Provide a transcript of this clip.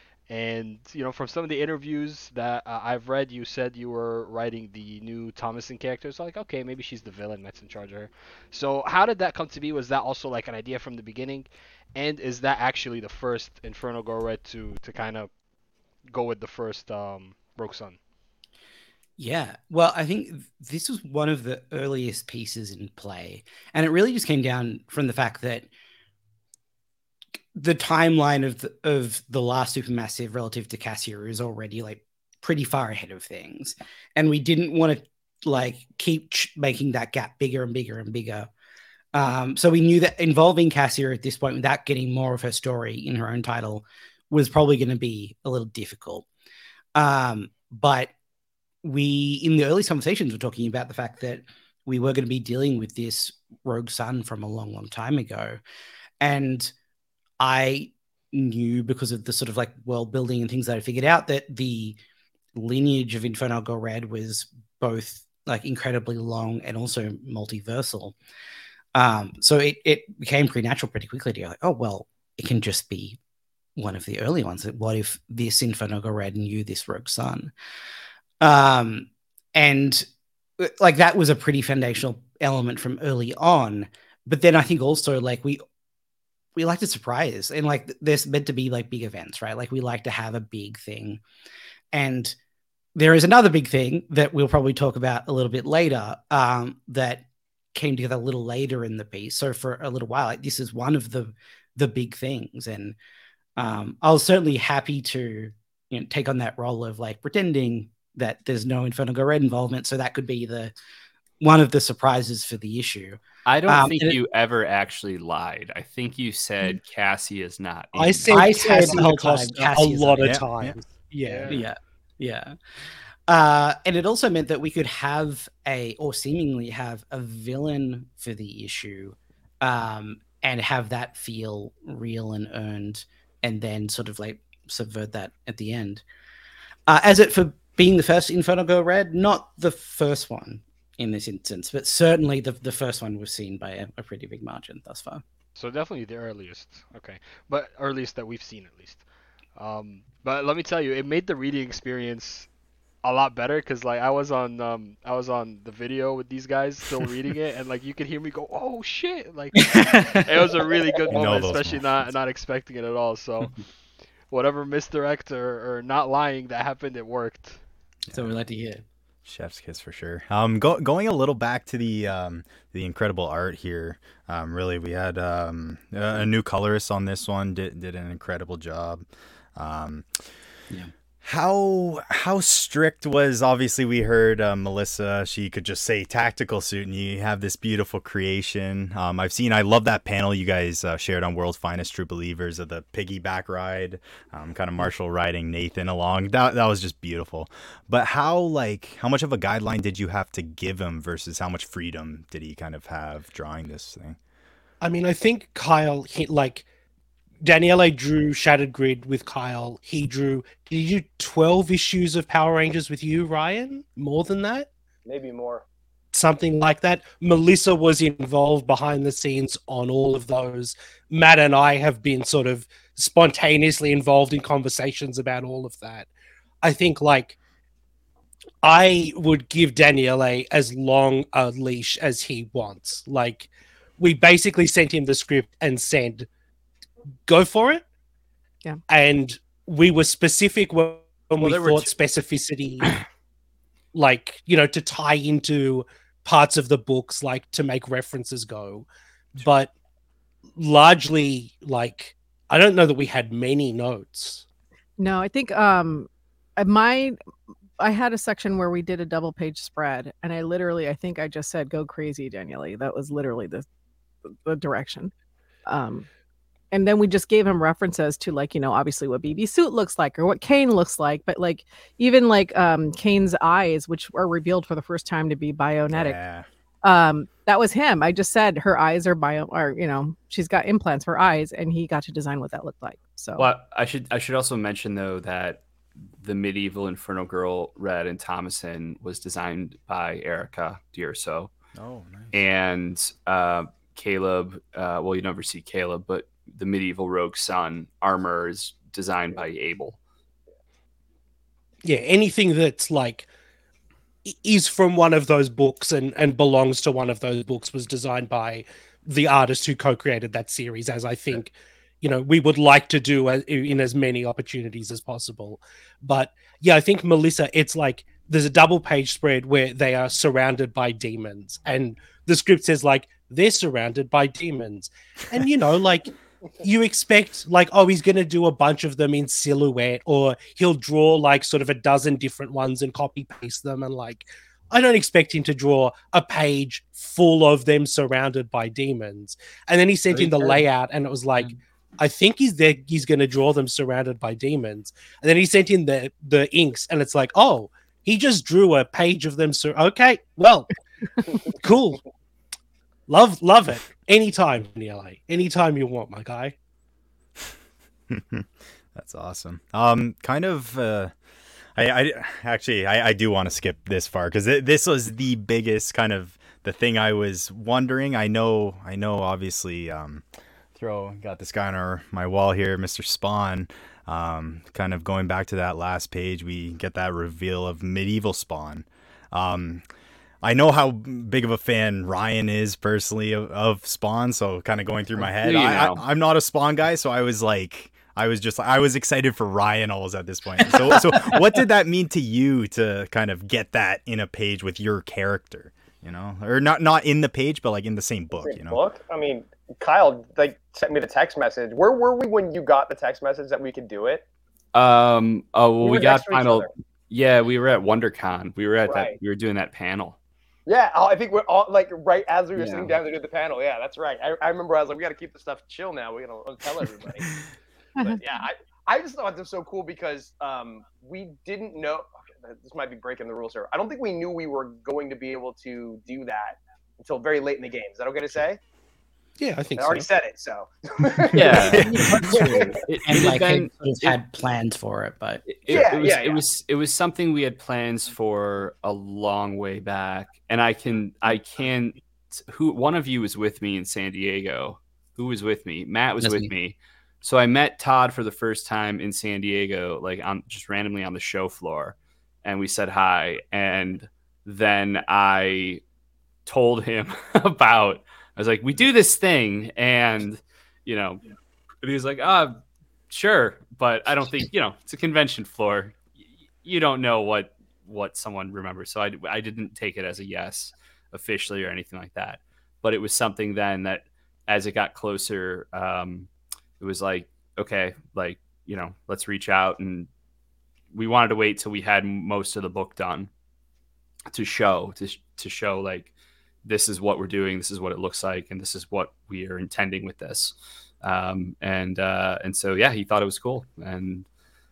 And you know, from some of the interviews that uh, I've read, you said you were writing the new Thomason character. So like, okay, maybe she's the villain that's in charge of her. So how did that come to be? Was that also like an idea from the beginning? And is that actually the first Inferno Girl Red to to kind of go with the first um, Rogue Sun? Yeah. Well, I think this was one of the earliest pieces in play. And it really just came down from the fact that the timeline of the, of the last supermassive relative to Cassie is already like pretty far ahead of things. And we didn't want to like keep making that gap bigger and bigger and bigger. Um, so we knew that involving Cassie at this point without getting more of her story in her own title was probably going to be a little difficult. Um, but we, in the early conversations, were talking about the fact that we were going to be dealing with this rogue sun from a long, long time ago. And I knew because of the sort of like world building and things that I figured out that the lineage of Inferno Girl Red was both like incredibly long and also multiversal. Um, so it, it became pretty natural pretty quickly to go like, oh, well, it can just be one of the early ones. What if this Inferno Girl Red knew this Rogue Sun? Um, and like that was a pretty foundational element from early on. But then I think also like we we like to surprise and like there's meant to be like big events, right? Like we like to have a big thing. And there is another big thing that we'll probably talk about a little bit later um, that came together a little later in the piece. So for a little while, like this is one of the the big things, and um, I was certainly happy to you know take on that role of like pretending that there's no Inferno Girl Red involvement, so that could be the one of the surprises for the issue. I don't Um, think and it- you ever actually lied. I think you said Cassie is not. I in said I said Cassie the whole time, Cassie a lot of times. Yeah. yeah yeah uh and it also meant that we could have a or seemingly have a villain for the issue um and have that feel real and earned and then sort of like subvert that at the end uh as it for being the first inferno Girl red not the first one in this instance but certainly the, the first one was seen by a, a pretty big margin thus far. So definitely the earliest. Okay, but earliest that we've seen at least. Um, but let me tell you, it made the reading experience a lot better because like I was on um I was on the video with these guys still reading it and like you could hear me go oh shit! Like it was a really good You moment those especially not not expecting it at all. So whatever misdirect or, or not lying that happened it worked So we like to hear. Chef's kiss for sure. Um, go, going a little back to the um, the incredible art here. Um, really, we had um, a, a new colorist on this one. Did did an incredible job. Um, Yeah. How how strict was? Obviously, we heard uh, Melissa. She could just say tactical suit, and you have this beautiful creation. Um, I've seen. I love that panel you guys uh, shared on World's Finest True Believers of the piggyback ride, um, kind of Marshall riding Nathan along. That that was just beautiful. But how like how much of a guideline did you have to give him versus how much freedom did he kind of have drawing this thing? I mean, I think Kyle hit like Daniele drew Shattered Grid with Kyle. He drew. Did you do twelve issues of Power Rangers with you, Ryan? More than that, Maybe more. something like that. Melissa was involved behind the scenes on all of those. Matt and I have been sort of spontaneously involved in conversations about all of that. I think like I would give Daniele as long a leash as he wants. Like we basically sent him the script and said, "Go for it." Yeah. And we were specific when when Well, we there were thought two- specificity, like you know, to tie into parts of the books, like to make references go. But largely, like I don't know that we had many notes. No, I think um my I had a section where we did a double page spread and I literally I think I just said go crazy Daniele. That was literally the the direction. Um and then we just gave him references to like, you know, obviously what BB suit looks like or what Kane looks like, but like even like um Kane's eyes which are revealed for the first time to be bionetic. Yeah. Um that was him. I just said her eyes are bio or you know, she's got implants for eyes and he got to design what that looked like. So Well, I should I should also mention though that the medieval Inferno Girl Red and Thomason was designed by Erica D'Urso, Oh, nice. and uh, Caleb. Uh, well, you never see Caleb, but the medieval Rogue Sun armor is designed by Abel. yeah anything that's like is from one of those books and and belongs to one of those books was designed by the artist who co-created that series as i think you know we would like to do in as many opportunities as possible. But yeah i think melissa it's like there's a double page spread where they are surrounded by demons and the script says like they're surrounded by demons. And you know like you expect like oh he's going to do a bunch of them in silhouette or he'll draw like sort of a dozen different ones and copy paste them and like i don't expect him to draw a page full of them surrounded by demons. And then he sent in the layout and it was like mm. i think he's there he's going to draw them surrounded by demons. And then he sent in the the inks and it's like oh he just drew a page of them sur- okay well cool. Love love it anytime la anytime you want my guy That's awesome. Um, kind of. Uh, I, I actually I, I do want to skip this far because this was the biggest kind of the thing I was wondering. I know I know obviously. Um, throw got this guy on our my wall here, Mr. Spawn. Um, kind of going back to that last page, we get that reveal of medieval Spawn. Um, I know how big of a fan Ryan is personally of, of Spawn, so kind of going through my head. You I, know. I, I'm not a Spawn guy, so I was like, I was just, I was excited for Ryan always at this point. So, so what did that mean to you to kind of get that in a page with your character? You know, or not not in the page, but like in the same book. Same You know, book. I mean, Kyle like sent me the text message. Where were we when you got the text message that we could do it? Um. Oh well, We we, got next to each final. Yeah, we were at WonderCon. We were at Right. that. We were doing that panel. Yeah, oh, I think we're all like right as we were Yeah. sitting down to do the panel. Yeah, that's right. I, I remember I was like, we got to keep the stuff chill now. We gotta tell everybody. but yeah, I, I just thought this was so cool because um, we didn't know. okay, This might be breaking the rules here. I don't think we knew we were going to be able to do that until very late in the game. Is that okay to say? Yeah i think I so already said it, so. Yeah. True. It, and it had like been- had, sort of had plans for it, but it, Yeah, it was yeah, it was it was something we had plans for a long way back and i can i can who one of you was with me in san diego who was with me matt was That's with me. me so i met todd for the first time in san diego like on just randomly on the show floor and we said hi. And then I told him about, I was like, we do this thing. And, you know, and he was like, ah, oh, sure. But I don't think, you know, it's a convention floor. You don't know what, what someone remembers. So I, I didn't take it as a yes officially or anything like that. But it was something then that as it got closer, um, it was like, okay, like, you know, let's reach out. And we wanted to wait till we had most of the book done to show, to, to show like, this is what we're doing, this is what it looks like, and this is what we are intending with this. Um, and uh, and so yeah, he thought it was cool, and